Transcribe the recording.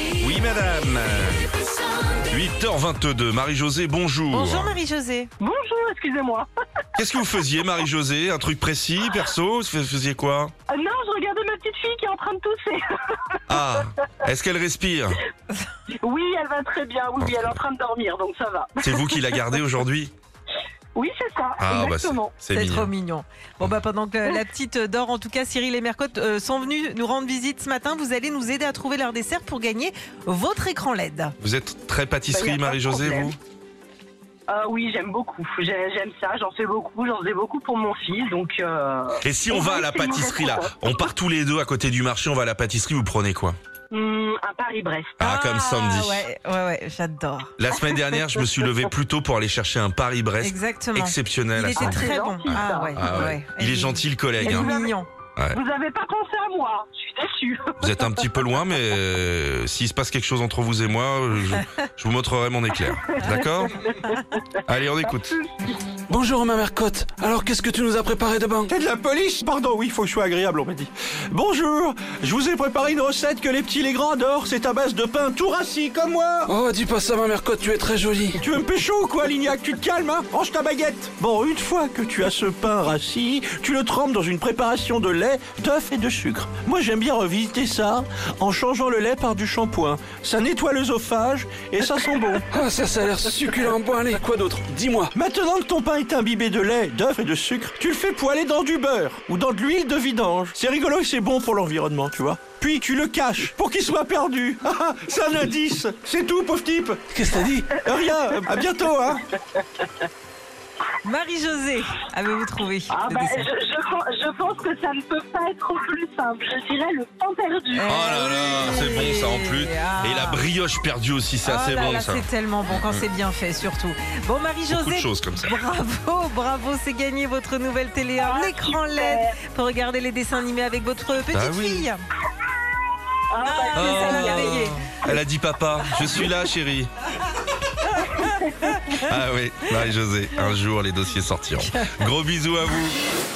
Oui, madame. 8h22, Marie-Josée, bonjour. Bonjour Marie-Josée. Bonjour, excusez-moi. Qu'est-ce que vous faisiez, Marie-Josée Un truc précis, perso Vous faisiez quoi Euh, non, je regardais ma petite fille qui est en train de tousser. Ah, est-ce qu'elle respire Oui, elle va très bien. Oui, oui, elle est en train de dormir, donc ça va. C'est vous qui la gardez aujourd'hui Oui, c'est ça. Ah, bah, c'est- exactement. c'est C'est trop mignon. mignon. Bon bah pendant que la petite dort, en tout cas Cyril et Mercotte euh, sont venus nous rendre visite ce matin. Vous allez nous aider à trouver leur dessert pour gagner votre écran E LED. Vous êtes très Bah, y a pâtisserie, pas de Marie-Josée, problème. vous Euh, oui, j'aime beaucoup. J'ai- J'aime ça. J'en fais beaucoup. J'en faisais beaucoup pour mon fils. Donc, euh, Et si on va à la Oui, c'est pâtisserie, là mon restaurant. On part tous les deux à côté du marché, on va à la pâtisserie, vous prenez quoi hum, un Paris-Brest. Ah, comme samedi. Ouais, ouais, ouais, j'adore. La semaine dernière, je me suis levé plus tôt pour aller chercher un Paris-Brest Exactement. exceptionnel. Il à était Saint-Denis. très c'est bon. gentil, ça. Ah ouais. Il est gentil, le collègue. Il hein. est mignon. Vous avez pas pensé à moi. Je suis déçue. Vous êtes un petit peu loin, mais euh, s'il se passe quelque chose entre vous et moi, euh, je, je vous montrerai mon éclair. D'accord Allez, on écoute. Bonjour ma mère Cotte, alors qu'est-ce que tu nous as préparé de bon T'es de la police Pardon, oui, faut que je sois agréable, on m'a dit. Bonjour, je vous ai préparé une recette que les petits les grands adorent, c'est à base de pain tout rassis, comme moi Oh dis pas ça ma mère Cotte, tu es très jolie Tu veux me pécho ou quoi, Lignac Tu te calmes, hein Range ta baguette Bon, une fois que tu as ce pain rassis, tu le trempes dans une préparation de lait, d'œufs et de sucre. Moi, j'aime bien revisiter ça en changeant le lait par du shampoing. Ça nettoie l'œsophage et ça sent bon. Ah ça ça a l'air succulent, bon allez, quoi d'autre Dis-moi Maintenant que ton pain est imbibé de lait, d'œufs et de sucre, tu le fais poêler dans du beurre ou dans de l'huile de vidange. C'est rigolo et c'est bon pour l'environnement, tu vois. Puis tu le caches pour qu'il soit perdu. Ah, ah, c'est un indice. C'est tout, pauvre type. Qu'est-ce que t'as dit Euh, Rien. À bientôt, hein. Marie-Josée, avez-vous trouvé Ah, le bah, je, dessert je- je pense que ça ne peut pas être plus simple. Je dirais le pain perdu. Oh là là, c'est bon ça en plus. Et la brioche perdue aussi, ça, Oh c'est là bon là, ça. Mm. C'est tellement bon quand c'est bien fait, surtout. Bon, Beaucoup de Marie-Josée, choses comme ça. bravo, bravo, c'est gagné votre nouvelle télé, un Ah, écran super. LED pour regarder les dessins animés avec votre petite Bah oui. fille. Ah, bah, Ah, ça l'a réveillée. Elle a dit papa, je suis là chérie. Ah oui, Marie-Josée, un jour les dossiers sortiront. Gros bisous à vous.